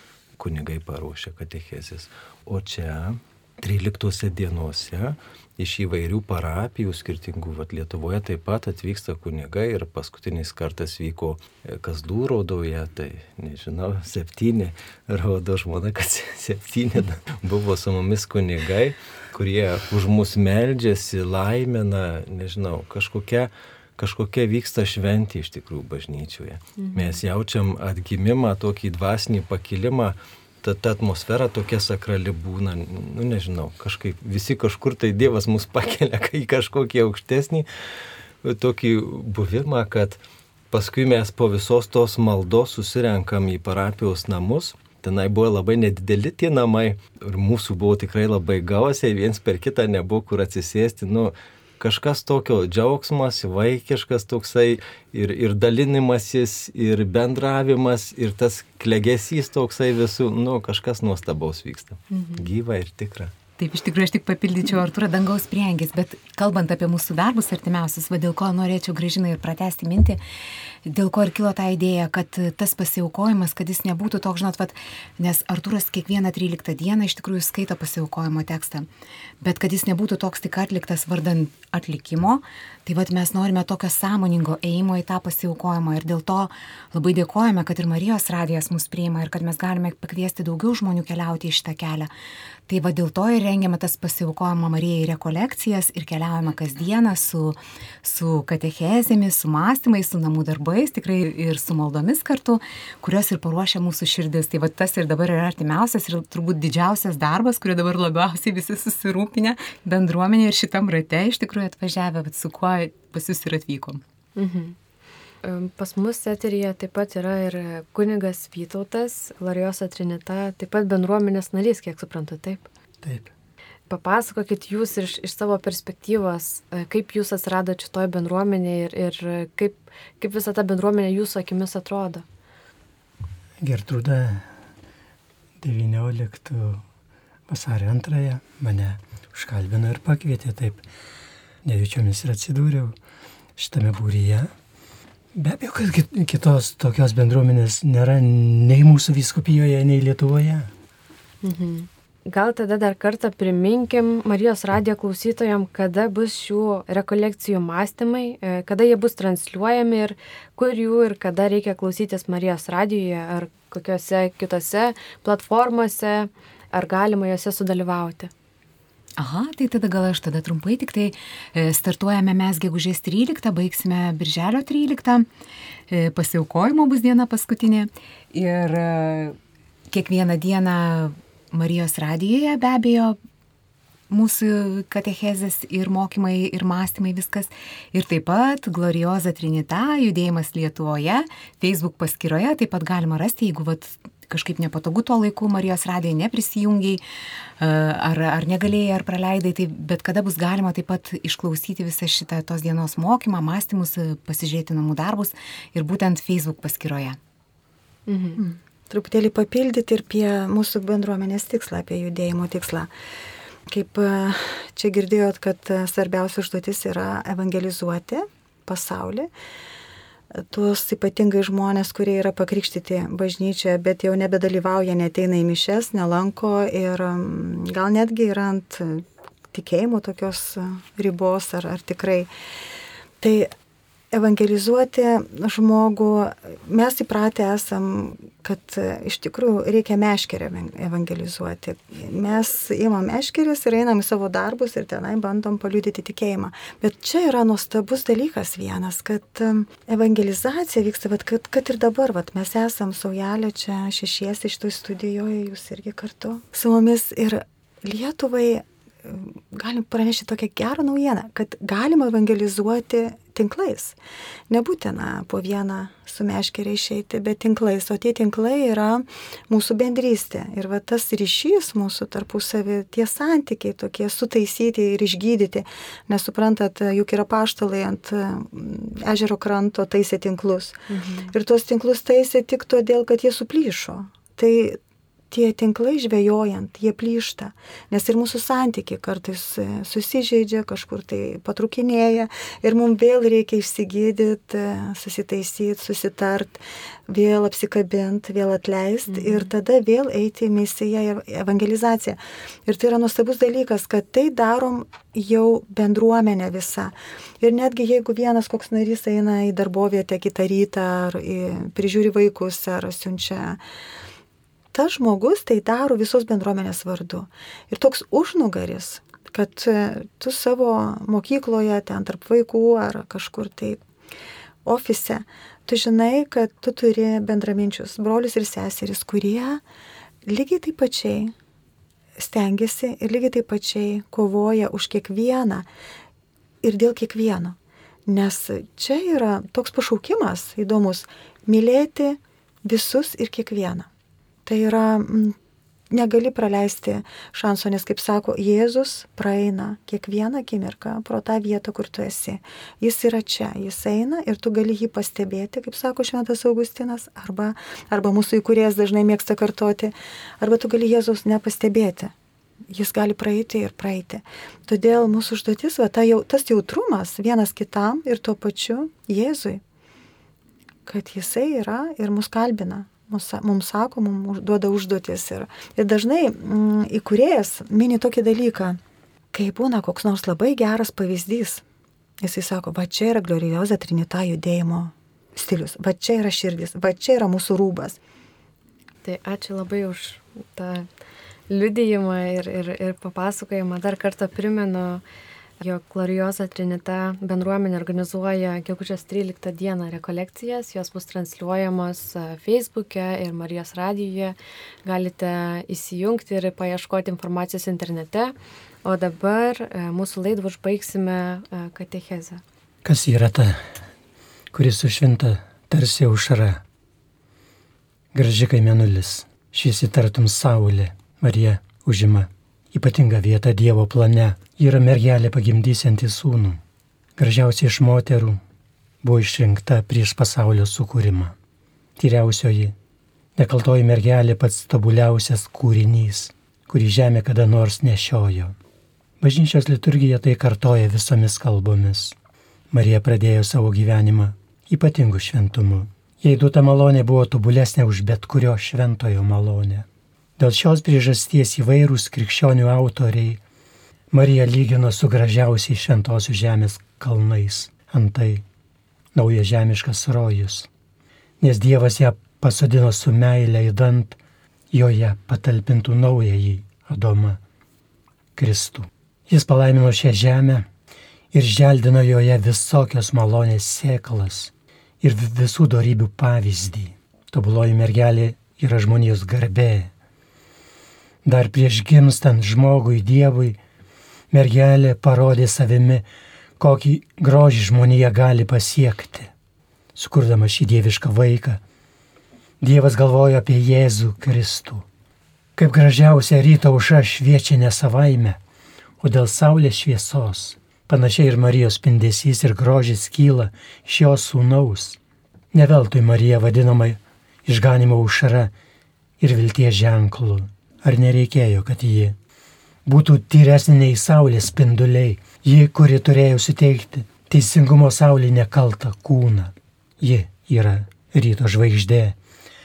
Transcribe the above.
kunigai paruošia katechezės. O čia 13 dienose iš įvairių parapijų skirtingų, vat Lietuvoje taip pat atvyksta kunigai ir paskutinis kartas vyko e, Kazdų raudoje, tai nežinau, septyni raudo žmona, kad septyni buvo su mumis kunigai, kurie už mus meldžiasi, laimina, nežinau, kažkokia kažkokia vyksta šventė iš tikrųjų bažnyčioje. Mhm. Mes jaučiam atgimimą, tokį dvasinį pakilimą ta, ta atmosfera tokia sakrali būna, nu nežinau, kažkaip visi kažkur tai Dievas mus pakelia į kažkokį aukštesnį tokį buvimą, kad paskui mes po visos tos maldos susirenkam į parapijos namus tenai buvo labai nedideli tie namai ir mūsų buvo tikrai labai gausiai, viens per kitą nebuvo kur atsisėsti. Nu, kažkas tokio džiaugsmas, vaikiškas toksai ir, ir dalinimasis, ir bendravimas, ir tas klegesys toksai visų, nu, kažkas nuostabaus vyksta. Mhm. Gyva ir tikra. Taip, iš tikrųjų, aš tik papildyčiau Arturą dangaus priengis, bet kalbant apie mūsų darbus artimiausius, va dėl ko norėčiau gražinai ir pratesti mintį, dėl ko ir kilo ta idėja, kad tas pasiaukojimas, kad jis nebūtų toks, žinot, vat, nes Arturas kiekvieną 13 dieną iš tikrųjų skaito pasiaukojimo tekstą, bet kad jis nebūtų toks tik atliktas vardan atlikimo, tai vad mes norime tokio sąmoningo ėjimo į tą pasiaukojimą ir dėl to labai dėkojame, kad ir Marijos radijas mus priima ir kad mes galime pakviesti daugiau žmonių keliauti į šitą kelią. Tai va dėl to ir rengiame tas pasiaukojimo Marijai rekolekcijas ir keliaujame kasdieną su, su katechezėmis, su mąstymais, su namų darbais, tikrai ir su maldomis kartu, kurios ir paruošia mūsų širdis. Tai va tas ir dabar yra artimiausias ir turbūt didžiausias darbas, kurio dabar labiausiai visi susirūpinę bendruomenė ir šitam rate iš tikrųjų atvažiavę, bet su kuo pas jūs ir atvykom. Mhm. Pas mus eterija taip pat yra ir kunigas Vytautas, Larijosa Trinita, taip pat bendruomenės narys, kiek suprantu, taip? Taip. Papasakokit jūs iš, iš savo perspektyvos, e, kaip jūs atsiradote šitoje bendruomenėje ir, ir kaip, kaip visa ta bendruomenė jūsų akimis atrodo. Gertruda 19 vasario 2 mane užkalbino ir pakvietė taip. Nejučiomis ir atsidūriau šitame būryje Be abejo, kad kitos tokios bendruomenės nėra nei mūsų viskupijoje, nei Lietuvoje. Mhm. Gal tada dar kartą priminkim Marijos radijo klausytojams, kada bus šių rekolekcijų mąstymai, e, kada jie bus transliuojami ir kur jų ir kada reikia klausytis Marijos radijoje ar kokiuose kitose platformose, ar galima juose sudalyvauti. Aha, tai tada gal aš tada trumpai tik tai e, startuojame mes gegužės 13, baigsime birželio 13, e, pasiaukojimo bus diena paskutinė ir e, kiekvieną dieną Marijos radijoje be abejo mūsų katechezės ir mokymai, ir mąstymai viskas. Ir taip pat Glorioza Trinita, judėjimas Lietuvoje, Facebook paskyroje taip pat galima rasti, jeigu vat, kažkaip nepatogu tuo laiku Marijos radijai neprisijungiai, ar, ar negalėjai, ar praleidai, tai bet kada bus galima taip pat išklausyti visą šitą tos dienos mokymą, mąstymus, pasižiūrėti namų darbus ir būtent Facebook paskyroje. Mhm. Mm. Truputėlį papildyti ir apie mūsų bendruomenės tikslą, apie judėjimo tikslą. Kaip čia girdėjot, kad svarbiausia užduotis yra evangelizuoti pasaulį tuos ypatingai žmonės, kurie yra pakrikštyti bažnyčioje, bet jau nebedalyvauja, neteina į mišes, nelanko ir mm, gal netgi yra ant tikėjimo tokios ribos ar, ar tikrai. Tai evangelizuoti žmogų, mes įpratę esam, kad iš tikrųjų reikia meškerę evangelizuoti. Mes įmam meškerės ir einam į savo darbus ir tenai bandom paliudyti tikėjimą. Bet čia yra nuostabus dalykas vienas, kad um, evangelizacija vyksta, bet kad, kad ir dabar, vat, mes esam saujelė čia šešiesi iš tų studijoje, jūs irgi kartu su mumis ir Lietuvai galim pranešti tokią gerą naujieną, kad galima evangelizuoti tinklais. Nebūtina po vieną su meškerė išeiti, bet tinklais, o tie tinklai yra mūsų bendrystė. Ir va tas ryšys mūsų tarpusavį, tie santykiai tokie sutaisyti ir išgydyti. Nesuprantat, juk yra paštalai ant mm, ežero kranto taisė tinklus. Mhm. Ir tuos tinklus taisė tik todėl, kad jie suplyšo. Tai tie tinklai žvejojant, jie plyšta, nes ir mūsų santykiai kartais e, susižeidžia, kažkur tai patrukinėja ir mums vėl reikia išsigydyti, susitaisyti, susitart, vėl apsikabinti, vėl atleisti mhm. ir tada vėl eiti į misiją, evangelizaciją. Ir tai yra nuostabus dalykas, kad tai darom jau bendruomenė visa. Ir netgi jeigu vienas koks narys eina į darbovietę kitą rytą, ar į, prižiūri vaikus, ar siunčia tas žmogus tai daro visos bendruomenės vardu. Ir toks užnugaris, kad e, tu savo mokykloje, ten tarp vaikų ar kažkur tai ofise, tu žinai, kad tu turi bendraminčius brolius ir seseris, kurie lygiai taip pačiai stengiasi ir lygiai taip pačiai kovoja už kiekvieną ir dėl kiekvieno. Nes čia yra toks pašaukimas įdomus - mylėti visus ir kiekvieną. Tai yra negali praleisti šanso, nes, kaip sako, Jėzus praeina kiekvieną akimirką pro tą vietą, kur tu esi. Jis yra čia, jis eina ir tu gali jį pastebėti, kaip sako Šventas Augustinas, arba, arba mūsų įkūrėjas dažnai mėgsta kartoti, arba tu gali Jėzus nepastebėti. Jis gali praeiti ir praeiti. Todėl mūsų užduotis, va, ta jau, tas jautrumas vienas kitam ir tuo pačiu Jėzui, kad jisai yra ir mus kalbina, mums sako, mums duoda užduotis. Ir, ir dažnai mm, įkurėjas mini tokį dalyką, kai būna koks nors labai geras pavyzdys. Jisai sako, va čia yra glorioza trinita judėjimo stilius, va čia yra širdis, va čia yra mūsų rūbas. Tai ačiū labai už tą liudijimą ir, ir, ir papasakojimą. Dar kartą primenu, jog Glorioza Trinita bendruomenė organizuoja gegužės 13 dieną rekolekcijas, jos bus transliuojamos e, Facebook'e ir Marijos radijoje, galite įsijungti ir paieškoti informacijos internete, o dabar e, mūsų laidą užbaigsime e, katechezę. Kas yra ta, kuris sušvinta tarsi aušra, graži kaimenulis, šis įtartum saulė, Marija užima ypatingą vietą Dievo plane yra mergelė pagimdysianti sūnų. Gražiausia iš moterų buvo išrinkta prieš pasaulio sukūrimą. Tyriausioji, nekaltoji mergelė pats tobuliausias kūrinys, kurį žemė kada nors nešiojo. Bažnyčios liturgija tai kartoja visomis kalbomis. Marija pradėjo savo gyvenimą ypatingu šventumu. Jei duota malonė buvo tobulesnė už bet kurio šventojo malonę. Dėl šios priežasties įvairūs krikščionių autoriai Marija lygino su gražiausiais šventosios žemės kalnais, antai nauja žemiškas rojus, nes Dievas ją pasodino su meilė įdant, joje patalpintų naująjį Adomą Kristų. Jis palaimino šią žemę ir želdino joje visokios malonės sėklas ir visų darybių pavyzdį. Tobuloji mergelė yra žmonijos garbė. Dar prieš gimstant žmogui Dievui mergelė parodė savimi, kokį grožį žmonija gali pasiekti, sukurdama šį dievišką vaiką. Dievas galvojo apie Jėzų Kristų. Kaip gražiausia ryto auša šviečia ne savaime, o dėl saulės šviesos. Panašiai ir Marijos spindesys ir grožis kyla iš jos sūnaus. Neveltui Marija vadinama išganimo aušra ir vilties ženklu. Ar nereikėjo, kad ji būtų tyresnė nei saulės spinduliai, ji, kuri turėjo suteikti teisingumo saulį nekaltą kūną. Ji yra ryto žvaigždė,